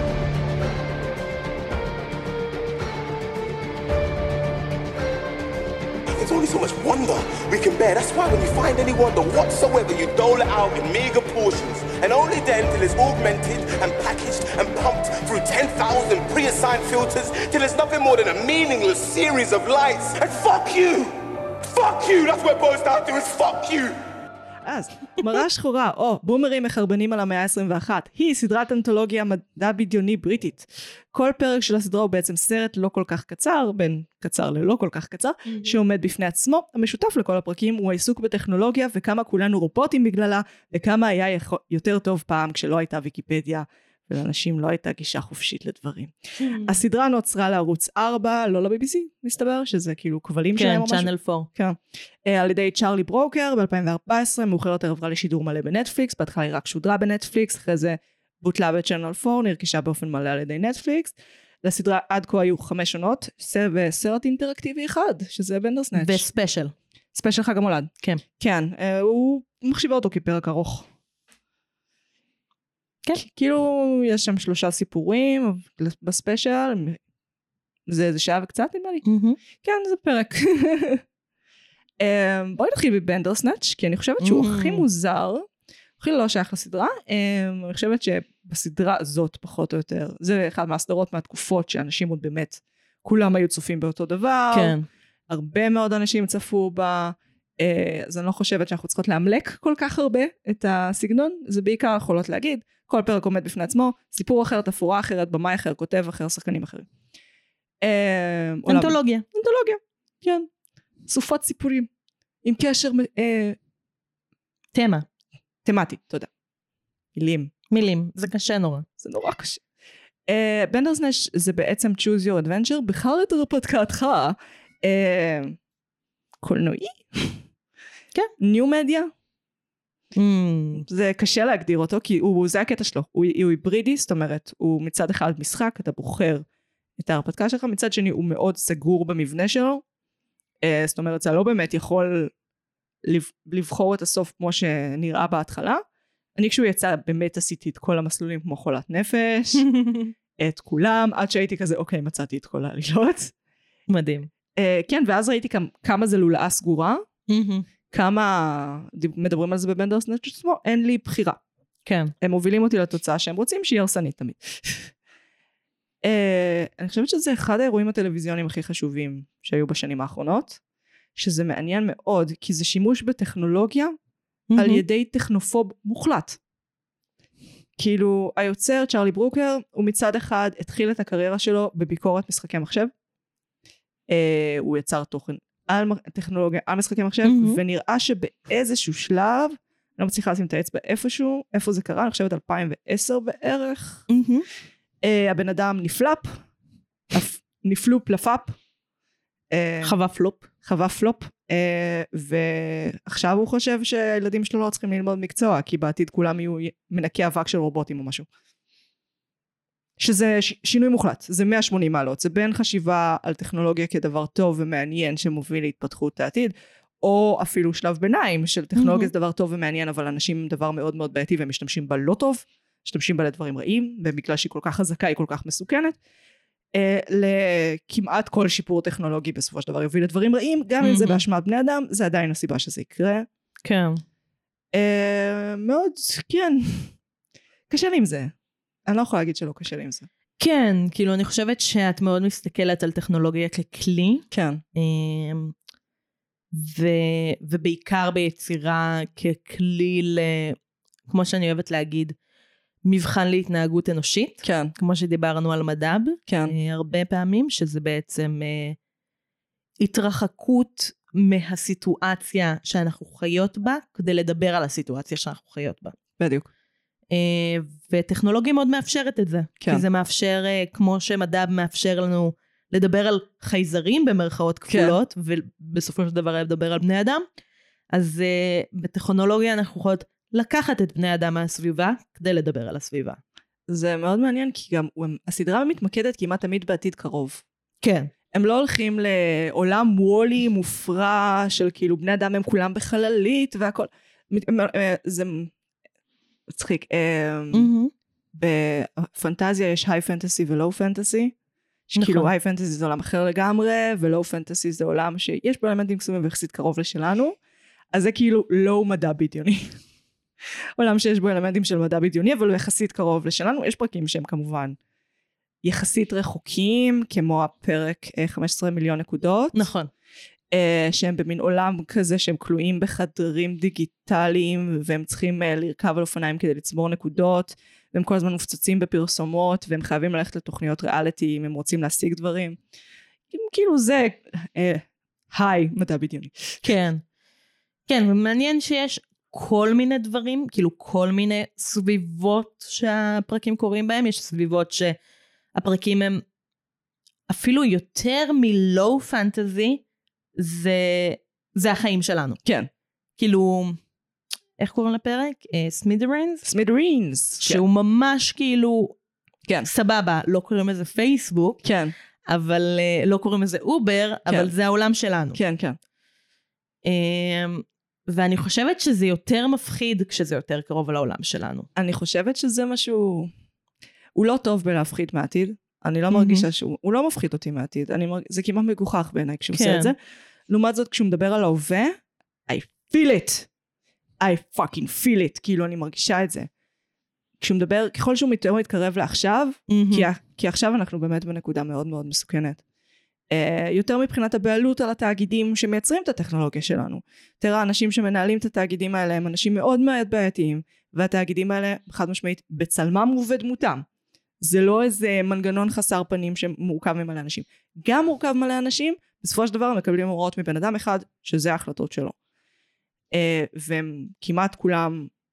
There's only so much wonder we can bear. That's why when you find any wonder whatsoever, you dole it out in meager portions. And only then till it's augmented and packaged 10,000 pre-assigned filters till it's nothing more than a meaningless series of lights. And fuck you! Fuck you! That's what boils down to is fuck you! אז, מראה שחורה, או בומרים מחרבנים על המאה ה-21, היא סדרת אנתולוגיה מדע בדיוני בריטית. כל פרק של הסדרה הוא בעצם סרט לא כל כך קצר, בין קצר ללא כל כך קצר, שעומד בפני עצמו. המשותף לכל הפרקים הוא העיסוק בטכנולוגיה וכמה כולנו רובוטים בגללה, וכמה היה יכול- יותר טוב פעם כשלא הייתה ויקיפדיה. ולאנשים לא הייתה גישה חופשית לדברים. הסדרה נוצרה לערוץ 4, לא ל-BBC, מסתבר, שזה כאילו כבלים שלהם כן, או משהו. צ'אנל 4. כן. אה, על ידי צ'ארלי ברוקר ב-2014, מאוחר יותר עברה לשידור מלא בנטפליקס, בהתחלה היא רק שודרה בנטפליקס, אחרי זה בוטלה בצ'אנל 4, נרכשה באופן מלא על ידי נטפליקס. לסדרה עד כה היו חמש עונות, וסרט אינטראקטיבי אחד, שזה בנדרסנאץ'. וספיישל. ספיישל חג המולד. כן. כן, אה, הוא מחשיבה אותו כפרק ארוך. כן. כאילו, יש שם שלושה סיפורים בספיישל, זה איזה שעה וקצת נדמה לי. כן, זה פרק. אמ, בואי נתחיל בבנדרסנאץ', כי אני חושבת שהוא Mm. הכי מוזר, הכי לא שייך לסדרה. אמ, אני חושבת שבסדרה הזאת, פחות או יותר, זה אחד מהסדרות מהתקופות שאנשים עוד באמת, כולם היו צופים באותו דבר. כן. הרבה מאוד אנשים צפו בה. אה, אז אני לא חושבת שאנחנו צריכות לאמלק כל כך הרבה את הסגנון, זה בעיקר יכולות להגיד, כל פרק עומד בפני עצמו, סיפור אחר, תפאורה אחרת, במאי אחר, כותב אחר, שחקנים אחרים. אה, עולם- אנתולוגיה. אנתולוגיה, כן. סופת סיפורים. עם קשר אה, תמה. תמטי, תודה. מילים, מילים. זה קשה נורא. זה נורא קשה. אה, בנדרסנש זה בעצם choose your adventure, בחר את הרפתקתך. אה, קולנועי? כן. ניו מדיה? Mm, זה קשה להגדיר אותו, כי הוא, זה הקטע שלו. הוא, הוא היברידי, זאת אומרת, הוא מצד אחד משחק, אתה בוחר את ההרפתקה שלך, מצד שני הוא מאוד סגור במבנה שלו. אה, זאת אומרת, אתה לא באמת יכול לב, לבחור את הסוף כמו שנראה בהתחלה. אני כשהוא יצא באמת עשיתי את כל המסלולים כמו חולת נפש, את כולם, עד שהייתי כזה, אוקיי, מצאתי את כל העלילות. מדהים. אה, כן, ואז ראיתי כמה, כמה זה לולאה סגורה. כמה מדברים על זה בבנדרסנט עצמו, אין לי בחירה. כן. הם מובילים אותי לתוצאה שהם רוצים, שהיא הרסנית תמיד. אה, אני חושבת שזה אחד האירועים הטלוויזיוניים הכי חשובים שהיו בשנים האחרונות, שזה מעניין מאוד, כי זה שימוש בטכנולוגיה על. ידי טכנופוב מוחלט. כאילו, היוצר, צ'רלי ברוקר, הוא מצד אחד התחיל את הקריירה שלו בביקורת משחקי מחשב. אה, הוא יצר תוכן על טכנולוגיה, על משחקי מחשב, מהמם. ונראה שבאיזשהו שלב, לא מצליחה לשים את האצבע איפשהו, איפה זה קרה, אני חושבת 2010 בערך, מהמם. אה, הבן אדם נפלפ, אפ- נפלופ לפאפ, אה, חווה פלופ. חווה פלופ, אה, ועכשיו הוא חושב שהילדים שלו לא צריכים ללמוד מקצוע, כי בעתיד כולם יהיו מנקי אבק של רובוטים או משהו. שזה שינוי מוחלט, זה 180 מעלות, זה בין חשיבה על טכנולוגיה כדבר טוב ומעניין שמוביל להתפתחות העתיד, או אפילו שלב ביניים של טכנולוגיה מהמם. זה דבר טוב ומעניין, אבל אנשים דבר מאוד מאוד בעייתי והם משתמשים בה לא טוב, משתמשים בה לדברים רעים, ובגלל שהיא כל כך חזקה היא כל כך מסוכנת. אה, לכמעט כל שיפור טכנולוגי בסופו של דבר יוביל לדברים רעים, גם אם זה מהמם. באשמת בני אדם, זה עדיין הסיבה שזה יקרה. כן. אה, מאוד, כן, קשה לי עם זה. אני לא יכולה להגיד שלא קשה לי עם זה. כן, כאילו אני חושבת שאת מאוד מסתכלת על טכנולוגיה ככלי, כן. אמ, ו, ובעיקר ביצירה ככלי ל... כמו שאני אוהבת להגיד, מבחן להתנהגות אנושית, כן, כמו שדיברנו על מדב כן, אה, הרבה פעמים, שזה בעצם אה, התרחקות מהסיטואציה שאנחנו חיות בה, כדי לדבר על הסיטואציה שאנחנו חיות בה. בדיוק. אה, וטכנולוגיה מאוד מאפשרת את זה. כן. כי זה מאפשר, אה, כמו שמדע מאפשר לנו לדבר על חייזרים במרכאות כן. כפולות, ובסופו של דבר לדבר על בני אדם, אז אה, בטכנולוגיה אנחנו יכולות לקחת את בני אדם מהסביבה כדי לדבר על הסביבה. זה מאוד מעניין, כי גם הסדרה מתמקדת כמעט תמיד בעתיד קרוב. כן. הם לא הולכים לעולם וולי מופרע של כאילו בני אדם הם כולם בחללית והכל. זה מצחיק. אה, בפנטזיה יש היי פנטסי ולואו פנטסי. שכאילו נכון. היי פנטסי זה עולם אחר לגמרי, ולואו פנטסי זה עולם שיש בו אלמנטים קסומים ויחסית קרוב לשלנו. אז זה כאילו לואו מדע בדיוני. עולם שיש בו אלמנטים של מדע בדיוני, אבל הוא יחסית קרוב לשלנו. יש פרקים שהם כמובן יחסית רחוקים, כמו הפרק אה, 15 מיליון נקודות. נכון. אה, שהם במין עולם כזה שהם כלואים בחדרים דיגיטליים והם צריכים אה, לרכב על אופניים כדי לצבור נקודות והם כל הזמן מופצצים בפרסומות והם חייבים ללכת לתוכניות ריאליטי אם הם רוצים להשיג דברים. כאילו זה אה, היי מדע בדיוני. כן. כן, ומעניין שיש כל מיני דברים, כאילו כל מיני סביבות שהפרקים קורים בהם, יש סביבות שהפרקים הם אפילו יותר מלואו פנטזי, זה, זה החיים שלנו. כן. כאילו, איך קוראים לפרק? סמידרינס? סמידרינס. שהוא כן. ממש כאילו, כן. סבבה, לא קוראים לזה פייסבוק, כן. אבל uh, לא קוראים לזה אובר, כן. אבל זה העולם שלנו. כן, כן. Um, ואני חושבת שזה יותר מפחיד כשזה יותר קרוב לעולם שלנו. אני חושבת שזה משהו... הוא לא טוב בלהפחיד מהעתיד. אני לא מרגישה שהוא... הוא לא מפחיד אותי מהעתיד. אני מרג... זה כמעט מגוחך בעיניי כשהוא כן. עושה את זה. לעומת זאת, כשהוא מדבר על ההווה, I feel it. I fucking feel it. כאילו, אני מרגישה את זה. כשהוא מדבר, ככל שהוא יותר מתקרב לעכשיו, mm-hmm. כי, כי עכשיו אנחנו באמת בנקודה מאוד מאוד מסוכנת. Uh, יותר מבחינת הבעלות על התאגידים שמייצרים את הטכנולוגיה שלנו. יותר האנשים שמנהלים את התאגידים האלה הם אנשים מאוד מאוד בעייתיים, והתאגידים האלה חד משמעית בצלמם ובדמותם. זה לא איזה מנגנון חסר פנים שמורכב ממלא אנשים. גם מורכב מלא אנשים, בסופו של דבר מקבלים הוראות מבן אדם אחד, שזה ההחלטות שלו. Uh, והם כמעט כולם